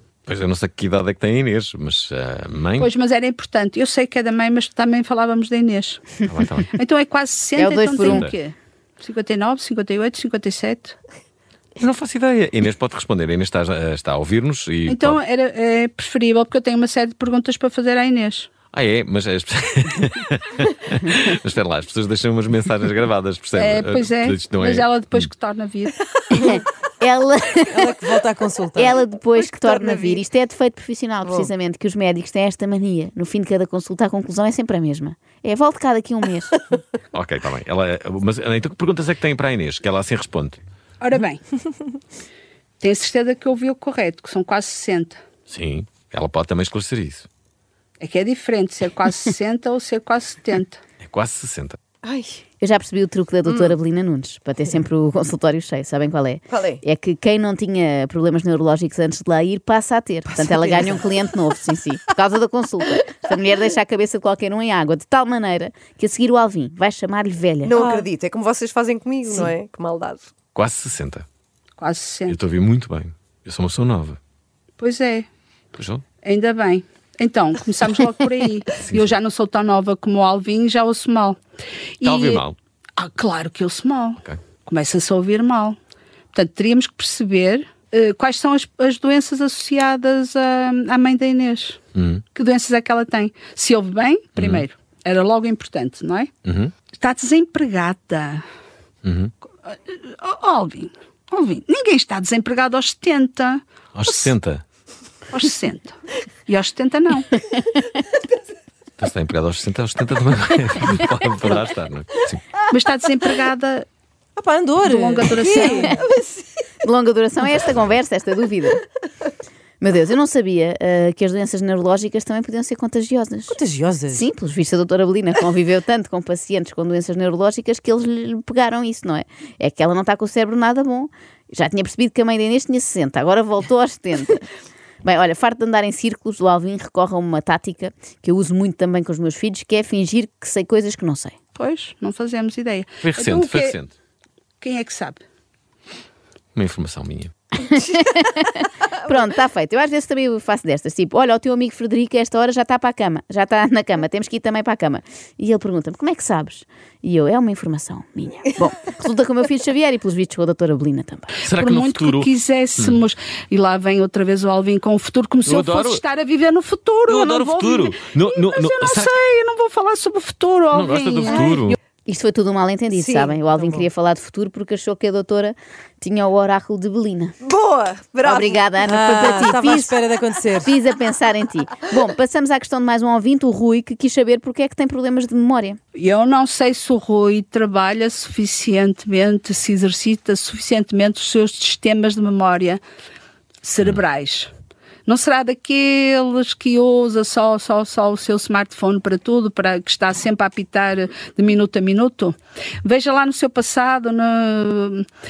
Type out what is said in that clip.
Pois eu não sei que idade é que tem a Inês, mas a mãe. Pois, mas era importante. Eu sei que é da mãe, mas também falávamos da Inês. Tá bem, tá bem. Então é quase 60, É o dois então por tem um. o quê? 59, 58, 57. Eu não faço ideia. Inês pode responder. A Inês está, ah, está a ouvir-nos e. Então pode- era, é preferível, porque eu tenho uma série de perguntas para fazer à Inês. Ah, é, mas. As... mas espera lá, as pessoas deixam umas mensagens gravadas, percebe? Ah, É, pois é, Isto não mas ela depois que torna a vir. Ela, Ela que volta a consultar. ela depois que torna torna a a vir. vir. Isto é defeito profissional, precisamente, que os médicos têm esta mania. No fim de cada consulta, a conclusão é sempre a mesma. É, volte cá daqui a um mês. Ok, está bem. Ela... Mas então que perguntas é que tem para a Inês? Que ela assim responde. Ora bem, tenho certeza que ouvi o correto, que são quase 60. Sim, ela pode também esclarecer isso. É que é diferente ser quase 60 ou ser quase 70. É quase 60. Ai, Eu já percebi o truque da doutora Belina Nunes, para ter sempre o consultório cheio, sabem qual é? Hum. Qual é? É que quem não tinha problemas neurológicos antes de lá ir, passa a ter. Portanto, ela ganha um cliente novo, sim, sim, por causa da consulta. Esta mulher deixa a cabeça de qualquer um em água, de tal maneira que a seguir o Alvin vai chamar-lhe velha. não acredito. É como vocês fazem comigo, não é? Que maldade. Quase 60. Quase Eu 60. estou a ouvir muito bem. Eu sou uma pessoa nova. Pois é, Pois não? ainda bem. Então, começamos logo por aí. eu já não sou tão nova como o Alvin, já ouço mal. Está Tá a ouvir E- mal. Ah, claro que ouço mal. Ok. Começa-se a ouvir mal. Portanto, teríamos que perceber eh, quais são as, as doenças associadas à, à mãe da Inês. Hum. Que doenças é que ela tem? Se ouve bem, primeiro. Era logo importante, não é? Uhum. Está desempregada. Ó, Alvin, Alvin, ninguém está desempregado aos 70. Aos 60. Aos 60. E aos 70 não. Então, se está empregado aos 60, aos 70 também é. pode, poderá estar, não é? Sim. Mas está desempregada Ah pá, Andor. de longa duração. De longa duração é esta conversa, esta dúvida. Meu Deus, eu não sabia ah, que as doenças neurológicas também podiam ser contagiosas. Contagiosas. Sim, pelos vistos, a doutora Belina conviveu tanto com pacientes com doenças neurológicas que eles lhe pegaram isso, não é? É que ela não está com o cérebro nada bom. Já tinha percebido que a mãe da Inês tinha 60, agora voltou aos 70. Bem, olha, farto de andar em círculos, o Alvin recorre a uma tática que eu uso muito também com os meus filhos, que é fingir que sei coisas que não sei. Pois, não fazemos ideia. Foi Então, recente, o foi quê? recente. Quem é que sabe? Uma informação minha. Pronto, está feito. Eu às vezes também faço destas, tipo, olha, o teu amigo Frederico, a esta hora já está para a cama, já está na cama, temos que ir também para a cama. E ele pergunta-me, como é que sabes? E eu, é uma informação minha. Bom, resulta que o meu filho Xavier e pelos vistos com a doutora Belina também. Será Por que no muito futuro. Hum. que quiséssemos. E lá vem outra vez o Alvin com o futuro, como se Eu eu, adoro. fosse estar a viver no futuro. Eu não adoro o vou futuro. viver- No- Ih, no- mas no- eu não será que- sei, eu não vou falar sobre o futuro, Não Alvin. gosta do Ai, futuro? Isto foi tudo um mal-entendido, Sim, sabem? O Alvin tá bom. queria falar de futuro porque achou que a doutora tinha o oráculo de Belina. Boa! Bravo! tá Obrigada, Ana, foi para Ah, ti. estava à Fiz- espera de acontecer. Fiz a pensar em ti. Bom, passamos à questão de mais um ouvinte, o Rui, que quis saber porque é que tem problemas de memória. Eu não sei se o Rui trabalha suficientemente, se exercita suficientemente os seus sistemas de memória cerebrais. Não será daqueles que usa só, só, só o seu smartphone para tudo, para que está sempre a apitar de minuto a minuto? Veja lá no seu passado, no-